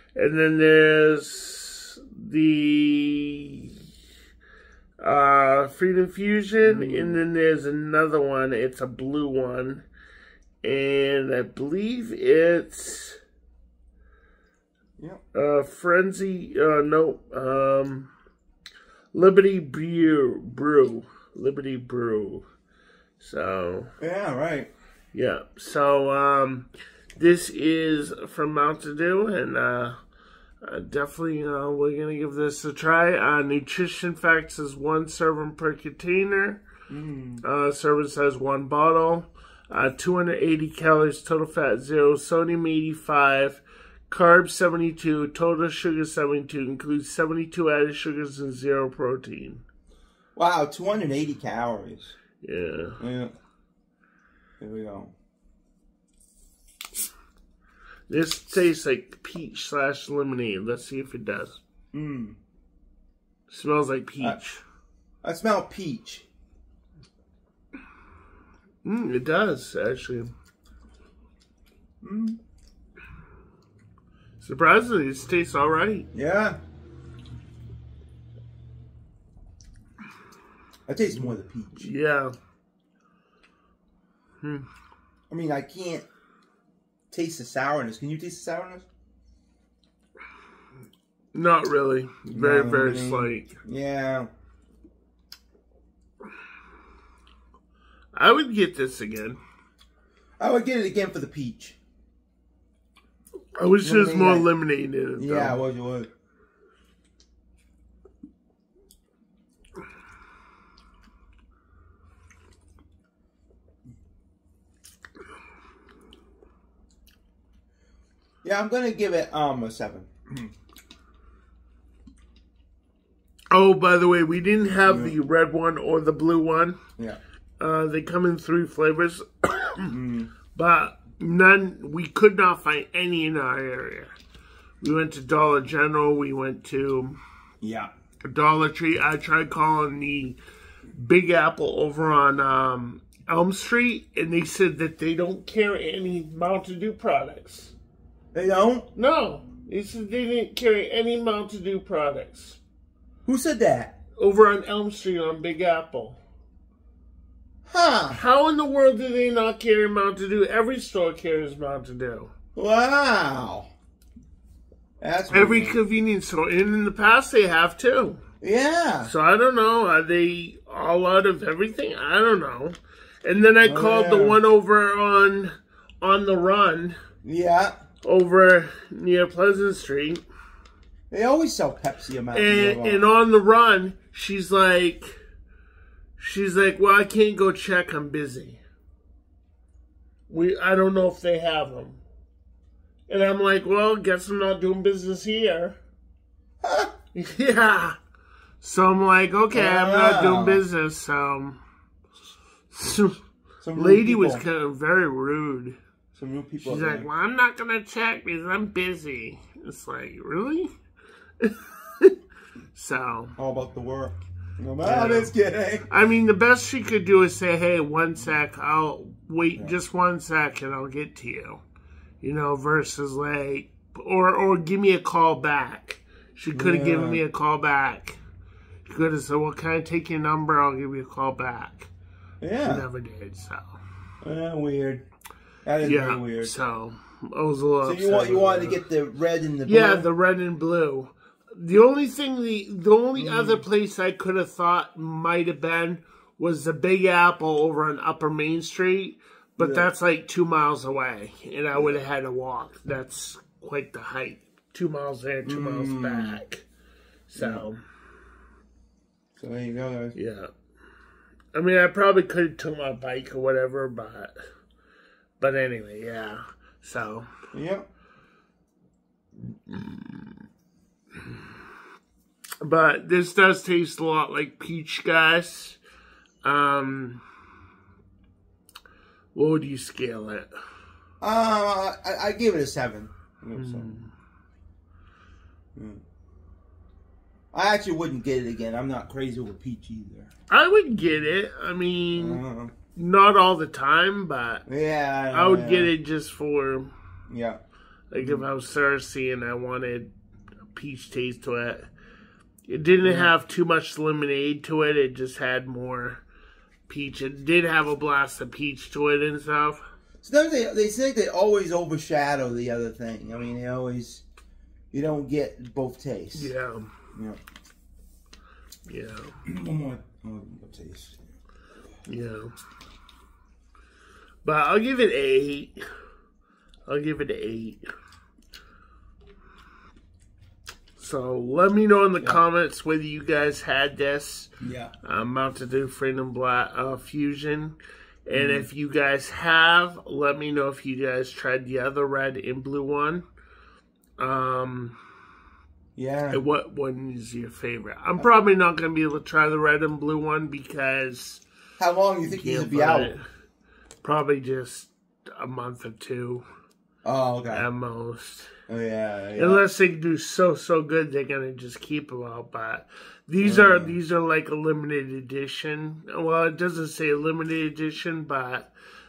and then there's the uh, Freedom Fusion, and then there's another one. It's a blue one, and I believe it's Yeah. uh, Frenzy. Uh, no, um, Liberty Brew, Brew, Liberty Brew. So Yeah, right. Yeah, so um, this is from Mountain Dew, and uh, uh, definitely uh, we're gonna give this a try. Uh, nutrition facts is one serving per container. Mm. Uh, serving size one bottle. Uh, 280 calories, total fat zero, sodium 85, carbs 72, total sugar 72, includes 72 added sugars and zero protein. Wow, 280 calories. Yeah. Yeah. There we go. This tastes like peach slash lemonade. Let's see if it does. Mmm. Smells like peach. I smell peach. Mm, it does, actually. Mm. Surprisingly, it tastes alright. Yeah. I taste more the peach. Yeah. Hmm. I mean, I can't taste the sourness. Can you taste the sourness? Not really. Very, No, very really. slight. Yeah. I would get this again. I would get it again for the peach. I wish there was more I- lemonade in it. though. Yeah, I would. You would. Yeah, I'm gonna give it um a seven. Oh, by the way, we didn't have the red one or the blue one. Yeah. Uh, they come in three flavors, Mm. but none. We could not find any in our area. We went to Dollar General. We went to Yeah. Dollar Tree. I tried calling the Big Apple over on um, Elm Street, and they said that they don't carry any Mountain Dew products. They don't. No, they said they didn't carry any Mountain Dew products Who said that? over on Elm Street on Big Apple. Huh. How in the world do they not carry Mountain Dew? Every store carries Mountain Dew. Wow. That's Every weird. convenience store, and in the past they have too. yeah. So I don't know. Are they all out of everything? I don't know. And then I Oh, called the one over on on the run Yeah. Over near Pleasant Street, They always sell Pepsi Dew. and and on the run, she's like, she's like, well, I can't go check. I'm busy. We I don't know if they have them. And I'm like, well, guess I'm not doing business here. Yeah. So I'm like, okay, I'm not doing ah. business. So, so lady was kind of very rude. Some people. She's like, there. well, I'm not gonna check because I'm busy. It's like, really? so, All about the work. No, Yeah. I'm kidding. I mean, the best she could do is say, hey, one sec, I'll wait just one sec and I'll get to you. You know, versus like, or or give me a call back. She could have given me a call back. She could have said, well, can I take your number? I'll give you a call back. Yeah. She never did, so. Yeah, weird. That is Yeah, very weird. so I was a little So you want you wanted to get the red and the blue? Yeah, the red and blue. The only thing, the the only mm. other place I could have thought might have been was the Big Apple over on Upper Main Street, but Yeah. that's like two miles away, and I would have had to walk. That's quite the hike. Two miles there, two mm. miles back. So So there you go, guys. yeah, I mean, I probably could have took my bike or whatever, but but anyway, yeah. So Yep. But this does taste a lot like peach, guys. Um, what would you scale it? Uh, I, I give it a seven. I seven. Mm. I actually wouldn't get it again. I'm not crazy with peach either. I would get it. I mean, Uh, not all the time, but yeah, I would yeah. get it just for Yeah, like if mm. I was thirsty and I wanted a peach taste to it. It didn't have too much lemonade to it. It just had more peach. It did have a blast of peach to it and stuff. sometimes they they say they always overshadow the other thing. I mean, they always you don't get both tastes. Yeah, Yeah. yeah, One more, one more taste. Yeah. But I'll give it eight. I'll give it eight. So let me know in the comments whether you guys had this. Yeah. I'm about to do Freedom Black uh, Fusion. And if you guys have, let me know if you guys tried the other red and blue one. Um, Yeah. and what one is your favorite? I'm probably not going to be able to try the red and blue one because How long do you think will be out? it. Probably just a month or two Oh, okay. at most. oh, yeah, yeah. Unless they do so so good, they're gonna just keep them out. But these Oh, are these are like a limited edition. Well, it doesn't say a limited edition, but